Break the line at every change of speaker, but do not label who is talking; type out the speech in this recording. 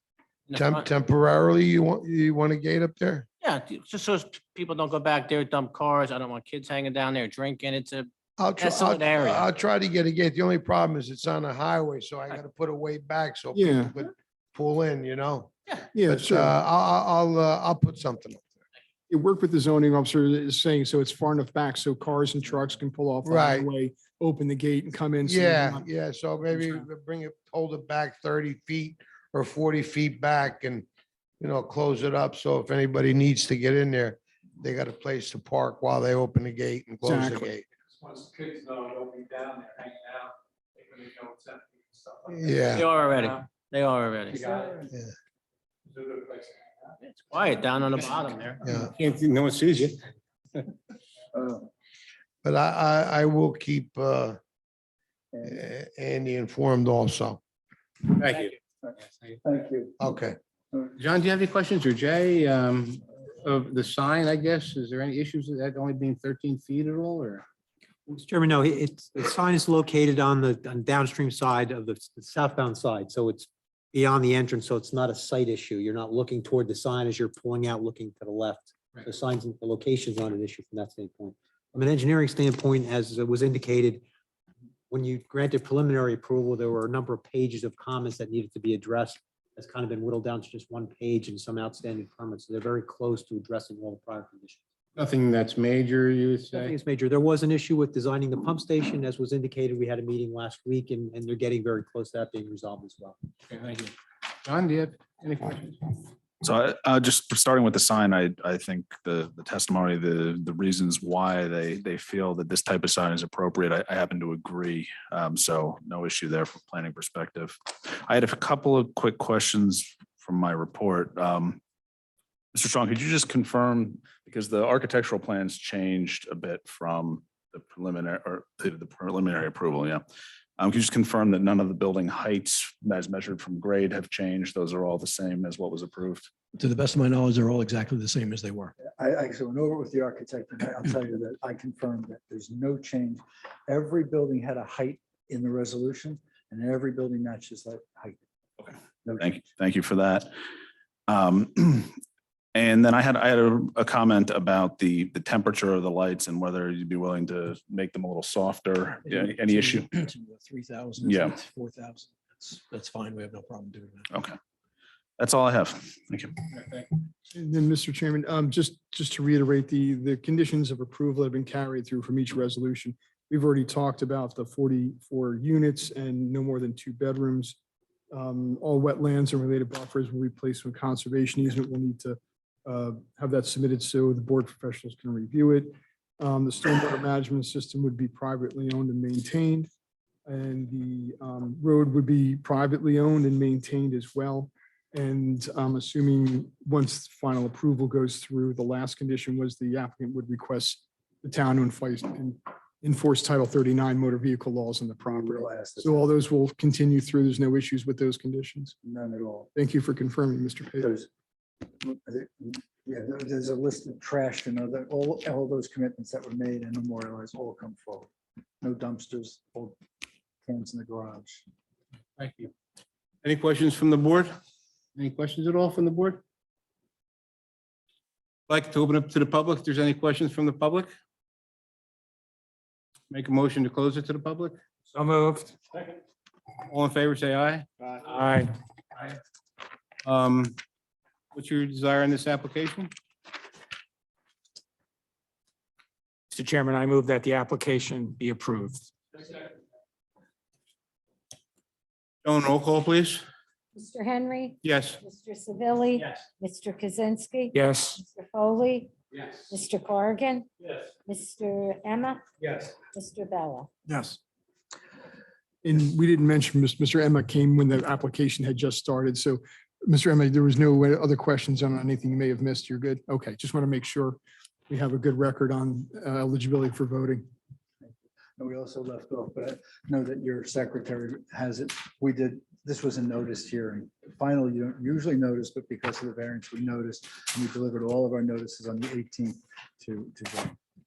In the
Temp-
front?
Temporarily, you want, you want a gate up there?
Yeah, ju- just so as p- people don't go back there, dump cars. I don't want kids hanging down there drinking. It's a,
I'll try,
That's an
I'll,
area.
I'll try to get a gate. The only problem is it's on a highway, so I gotta put a way back so
Yeah,
people could pull in, you know? But,
yeah,
uh,
sure.
I'll, I'll, uh, I'll put something. up.
It worked with the zoning officer that is saying, so it's far enough back so cars and trucks can pull off. the
Right.
highway, Open the gate and come in. so they're
Yeah,
not-
yeah, so maybe bring it, hold it back thirty feet or forty feet back and, you know, close it up. So if anybody needs to get in there, they got a place to park while they open the gate and close the
Exactly.
gate.
Once the kids know, they'll be down there hanging out, they're gonna go with something and stuff like that.
they
Yeah,
are already,
Yeah.
they are already.
You got it.
Yeah.
It's a good place to hang out.
It's quiet down on the bottom there.
yeah.
Can't, no one sees you.
But I, I, I will keep, uh, A- Andy informed also.
Thank you.
Thank you.
Okay.
John, do you have any questions or Jay, um, of the sign, I guess? Is there any issues with that only being thirteen feet at all or?
Mr. Chairman, no, it- it's, the sign is located on the on downstream side of the s- the southbound side, so it's beyond the entrance, so it's not a site issue. You're not looking toward the sign as you're pulling out, looking to the left. The signs, and the location's not an issue from that standpoint. From an engineering standpoint, as was indicated, when you granted preliminary approval, there were a number of pages of comments that needed to be addressed. That's kind of been whittled down to just one page and some outstanding permits. So They're very close to addressing all the prior conditions.
Nothing that's major, you would
I think
say?
it's major. There was an issue with designing the pump station, as was indicated. We had a meeting last week and, and they're getting very close to that being resolved as well.
Okay, thank you. John, do you have any questions?
So I, uh, just starting with the sign, I, I think the, the testimony, the, the reasons why they, they feel that this type of sign is appropriate, I, I happen to agree. Um, so no issue there from planning perspective. I had a couple of quick questions from my report. Um, Mr. Strong, could you just confirm, because the architectural plans changed a bit from the preliminary, or the the preliminary approval, yeah. Um, can you just confirm that none of the building heights as measured from grade have changed? Those are all the same as what was approved?
to the best of my knowledge, they're all exactly the same as they were.
I actually went over it with the architect and I- I'll tell you that I confirmed that there's no change. Every building had a height in the resolution and every building matches that height.
Okay.
No
Thank, you.
change.
thank you for that. Um, And then I had, I had a, a comment about the, the temperature of the lights and whether you'd be willing to make them a little softer. Yeah, Any issue?
Three thousand.
Yeah.
Four thousand. That's, that's fine. We have no problem doing that.
Okay. That's all I have. Thank you.
And then, Mr. Chairman, um, just, just to reiterate, the, the conditions of approval have been carried through from each resolution. We've already talked about the forty-four units and no more than two bedrooms. Um, all wetlands and related buffers will be placed with conservation easement. We'll need to, uh, have that submitted so the board professionals can review it. Um, the stormwater management system would be privately owned and maintained. And the, um, road would be privately owned and maintained as well. And I'm assuming once final approval goes through, the last condition was the applicant would request the town to enforce, enforce Title 39 motor vehicle laws on the property.
Real asset,
So all those will continue through. There's no issues with those conditions.
None at all.
Thank you for confirming, Mr. Page.
There's, yeah, there- there's a list of trash and other, all, all those commitments that were made and memorialized all come forward. No dumpsters, old cans in the garage.
Thank you. Any questions from the board? Any questions at all from the board? Like to open up to the public. If there's any questions from the public? Make a motion to close it to the public?
So moved.
All in favor, say aye.
Aye.
Um, what's your desire on this application?
Mr. Chairman, I move that the application be approved.
Joan, roll call, please.
Mr. Henry,
Yes.
Mr. Savili,
Yes.
Mr. Kaczynski.
Yes.
Mr. Foley,
Yes.
Mr. Corrigan,
Yes.
Mr. Emma,
Yes.
Mr. Bella.
Yes. And we didn't mention, Mis- Mr. Emma came when the application had just started. So, Mr. Emma, there was no other questions on anything you may have missed. You're good? Okay, just want to make sure we have a good record on uh, eligibility for voting.
And we also left off, but I know that your secretary has it. We did, this was a noticed hearing. Finally, you don't usually notice, but because of the variance, we noticed and we delivered all of our notices on the eighteenth to, to. them.